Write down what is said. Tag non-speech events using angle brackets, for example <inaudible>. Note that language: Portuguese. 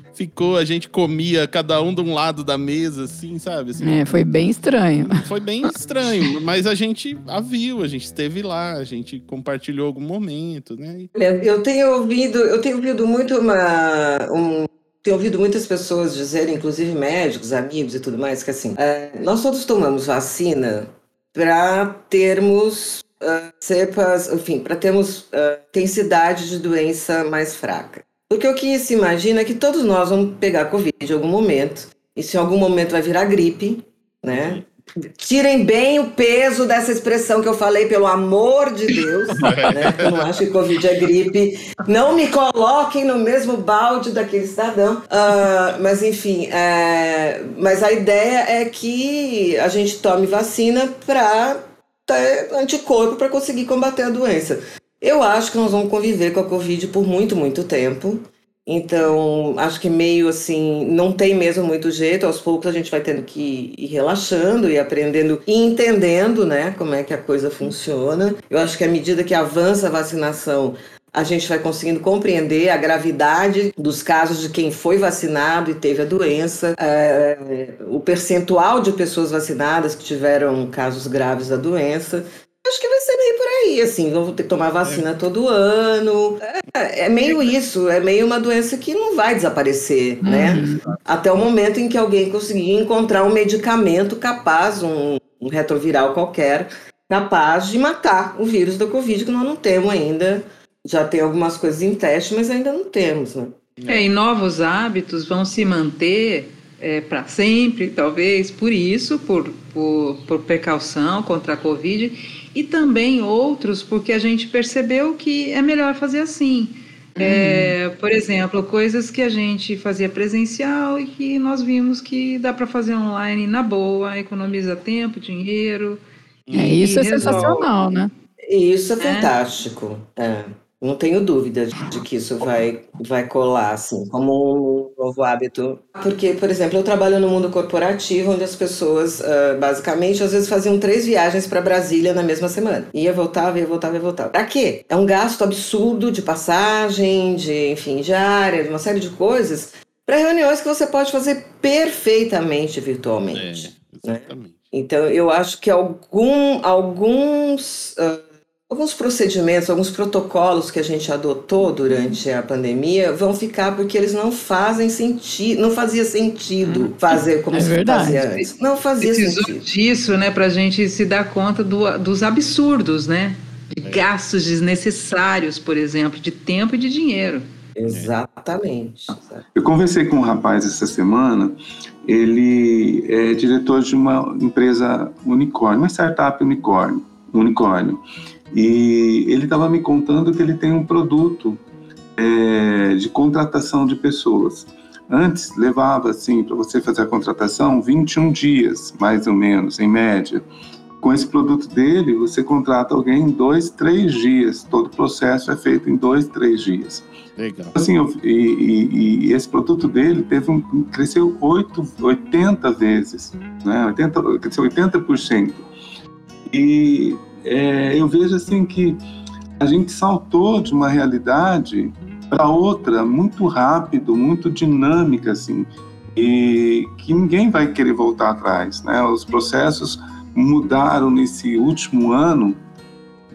ficou, a gente comia cada um de um lado da mesa, assim, sabe? Assim, É, foi bem estranho. foi bem estranho, mas a gente a viu, a gente esteve lá, a gente compartilhou algum momento, né? Eu tenho ouvido, eu tenho ouvido muito uma, um, tenho ouvido muitas pessoas dizerem, inclusive médicos, amigos e tudo mais, que assim, é, nós todos tomamos vacina para termos ah, cepas, enfim, para termos ah, intensidade de doença mais fraca. Porque o que se imagina é que todos nós vamos pegar Covid em algum momento, isso em algum momento vai virar gripe, né? Tirem bem o peso dessa expressão que eu falei, pelo amor de Deus. <laughs> né? Eu não acho que Covid é gripe. Não me coloquem no mesmo balde daquele cidadão. Ah, mas, enfim, é, mas a ideia é que a gente tome vacina para ter anticorpo para conseguir combater a doença. Eu acho que nós vamos conviver com a Covid por muito, muito tempo. Então, acho que meio assim, não tem mesmo muito jeito. Aos poucos a gente vai tendo que ir relaxando e aprendendo e entendendo, né, como é que a coisa funciona. Eu acho que à medida que avança a vacinação, a gente vai conseguindo compreender a gravidade dos casos de quem foi vacinado e teve a doença, é, o percentual de pessoas vacinadas que tiveram casos graves da doença. Acho que vai aí, assim, vamos ter que tomar vacina todo ano. É, é meio isso, é meio uma doença que não vai desaparecer, né? Até o momento em que alguém conseguir encontrar um medicamento capaz, um, um retroviral qualquer, capaz de matar o vírus da Covid, que nós não temos ainda. Já tem algumas coisas em teste, mas ainda não temos, né? É, e novos hábitos vão se manter para sempre, talvez, por isso, por, por, por precaução contra a Covid, e também outros porque a gente percebeu que é melhor fazer assim. É, por exemplo, coisas que a gente fazia presencial e que nós vimos que dá para fazer online na boa, economiza tempo, dinheiro. É, e isso é resolve. sensacional, né? Isso é É. fantástico. É. Não tenho dúvida de, de que isso vai, vai colar, assim, como um novo hábito. Porque, por exemplo, eu trabalho no mundo corporativo, onde as pessoas, ah, basicamente, às vezes faziam três viagens para Brasília na mesma semana. Ia, voltava, ia, voltava, ia, voltava. Pra quê? É um gasto absurdo de passagem, de, enfim, diária, de uma série de coisas, para reuniões que você pode fazer perfeitamente virtualmente. É, exatamente. Então, eu acho que algum, alguns, ah, alguns procedimentos, alguns protocolos que a gente adotou durante a pandemia vão ficar porque eles não fazem sentido, não fazia sentido fazer como É se verdade. fazia antes. Não fazia Precisou sentido. disso, né, para a gente se dar conta do- dos absurdos, né? De gastos desnecessários, por exemplo, de tempo e de dinheiro. Exatamente. Eu conversei com um rapaz essa semana, ele é diretor de uma empresa unicórnio, uma startup unicórnio, unicórnio. E ele estava me contando que ele tem um produto é, de contratação de pessoas. Antes levava assim para você fazer a contratação 21 dias, mais ou menos, em média. Com esse produto dele, você contrata alguém em dois, três dias. Todo o processo é feito em dois, três dias. Legal. Assim, eu- e, e- e esse produto dele teve um, cresceu 8, 80 vezes, né? 80, cresceu 80%. E é, eu vejo assim que a gente saltou de uma realidade para outra muito rápido, muito dinâmica, assim, e que ninguém vai querer voltar atrás, né? Os processos mudaram nesse último ano